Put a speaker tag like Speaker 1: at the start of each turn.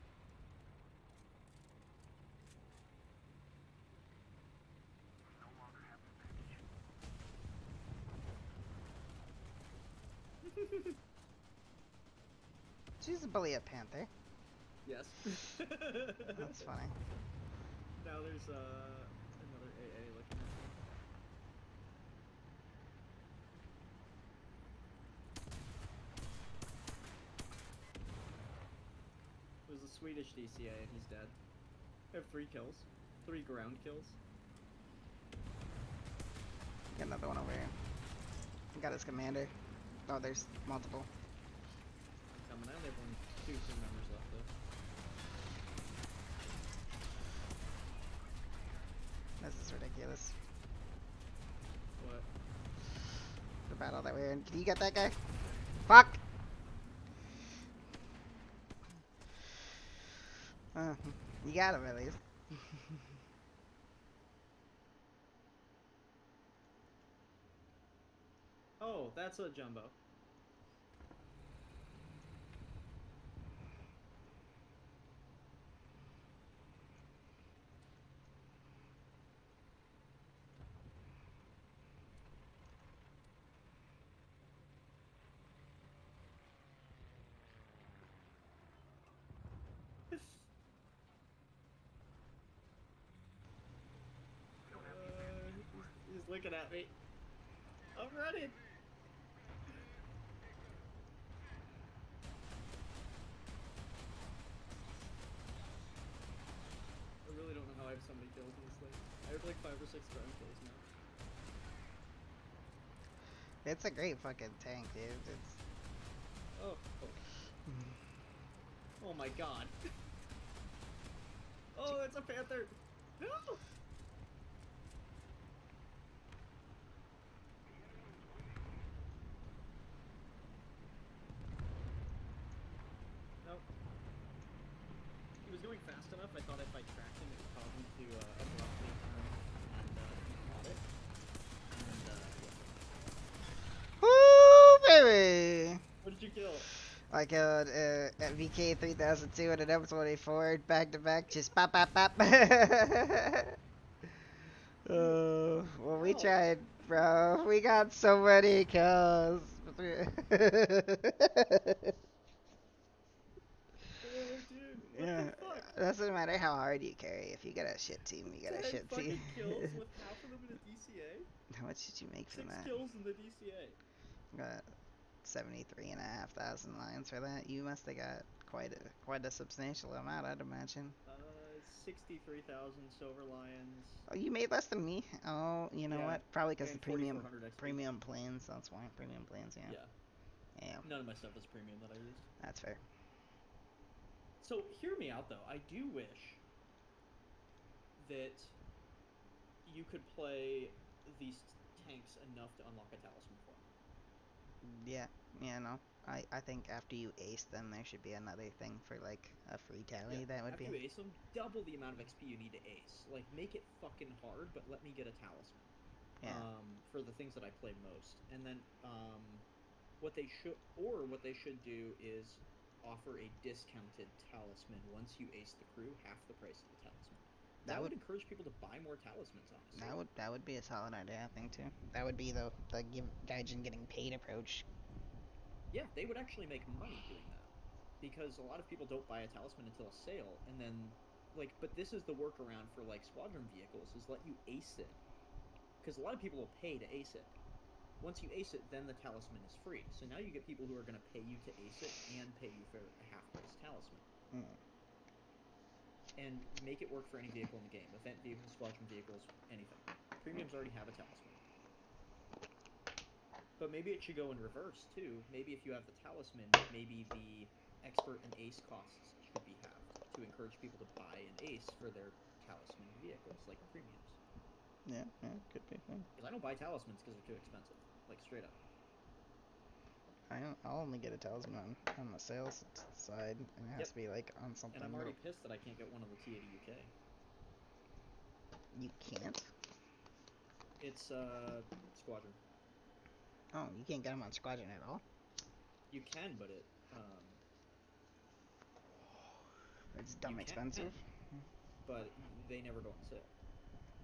Speaker 1: She's a bully a panther.
Speaker 2: Yes.
Speaker 1: That's funny.
Speaker 2: Now there's uh another AA looking at me. It was a Swedish DCA and he's dead. I have three kills. Three ground kills.
Speaker 1: Got another one over here. Got his commander. Oh, there's multiple.
Speaker 2: Coming out, they have only two team members left though.
Speaker 1: This is ridiculous.
Speaker 2: What?
Speaker 1: The battle that we're in. Can you get that guy? Fuck! Uh, you got him at least.
Speaker 2: Oh, that's a jumbo. Uh, looking at me. I'm running. I really don't know how I have so many kills in this thing. I have like five or six ground kills now.
Speaker 1: It's a great fucking tank, dude. It's
Speaker 2: Oh. Oh, oh my god. oh, it's a panther. No. Nope. He was going fast enough. I thought if I tracked him, it would cause him to uh, abruptly turn and uh, caught it. And uh, yeah.
Speaker 1: Woo, baby!
Speaker 2: What did you kill?
Speaker 1: I killed uh, at VK 3002 and an M24 back to back, just pop, pop, pop. uh, well, we tried, bro. We got so many kills. Yeah. It doesn't matter how hard you carry. If you get a shit team, you get a shit team.
Speaker 2: kills with half of them in a DCA.
Speaker 1: How much did you make from
Speaker 2: Six
Speaker 1: that?
Speaker 2: kills in the DCA.
Speaker 1: Got 73 and a half thousand lines for that. You must have got quite a quite a substantial amount, I'd imagine.
Speaker 2: Uh, sixty-three thousand silver lions.
Speaker 1: Oh, you made less than me. Oh, you know
Speaker 2: Yeah,
Speaker 1: what? Probably because the premium premium plans. That's why premium plans. Yeah.
Speaker 2: Yeah.
Speaker 1: Yeah,
Speaker 2: None of my stuff is premium that I used.
Speaker 1: that's fair.
Speaker 2: So hear me out though. I do wish that you could play these tanks enough to unlock a talisman for.
Speaker 1: Yeah, yeah, no. I, I think after you ace them, there should be another thing for like a free tally.
Speaker 2: Yeah,
Speaker 1: that would
Speaker 2: After
Speaker 1: be.
Speaker 2: you ace them, double the amount of XP you need to ace. Like make it fucking hard, but let me get a talisman.
Speaker 1: Yeah.
Speaker 2: Um, for the things that I play most, and then um, what they should or what they should do is offer a discounted talisman once you ace the crew, half the price of the talisman.
Speaker 1: That
Speaker 2: That, would,
Speaker 1: would-
Speaker 2: encourage people to buy more talismans. Honestly,
Speaker 1: That would that would be a solid idea, I think too. That would be the the give Gaijin getting paid approach.
Speaker 2: Yeah, they would actually make money doing that. Because a lot of people don't buy a talisman until a sale, and then, like, but this is the workaround for, like, squadron vehicles, is let you ace it. Because a lot of people will pay to ace it. Once you ace it, then the talisman is free. So now you get people who are going to pay you to ace it and pay you for a half price talisman.
Speaker 1: Mm.
Speaker 2: And make it work for any vehicle in the game. Event vehicles, squadron vehicles, anything. Premiums already have a talisman. But maybe it should go in reverse too. Maybe if you have the talisman, maybe the expert and ace costs should be halved to encourage people to buy an ace for their talisman vehicles, like premiums.
Speaker 1: Yeah, yeah, could be. yeah.
Speaker 2: Because I don't buy talismans because they're too expensive, like straight up.
Speaker 1: I don't, I'll only get a talisman on, on the sales side, and it has
Speaker 2: Yep.
Speaker 1: to be like on something.
Speaker 2: And I'm already pissed that I can't get one of the T80 UK.
Speaker 1: you can't.
Speaker 2: It's uh squadron.
Speaker 1: Oh, you can't get them on Squadron at all.
Speaker 2: You can, but it um,
Speaker 1: It's dumb expensive.
Speaker 2: but they never go on sale.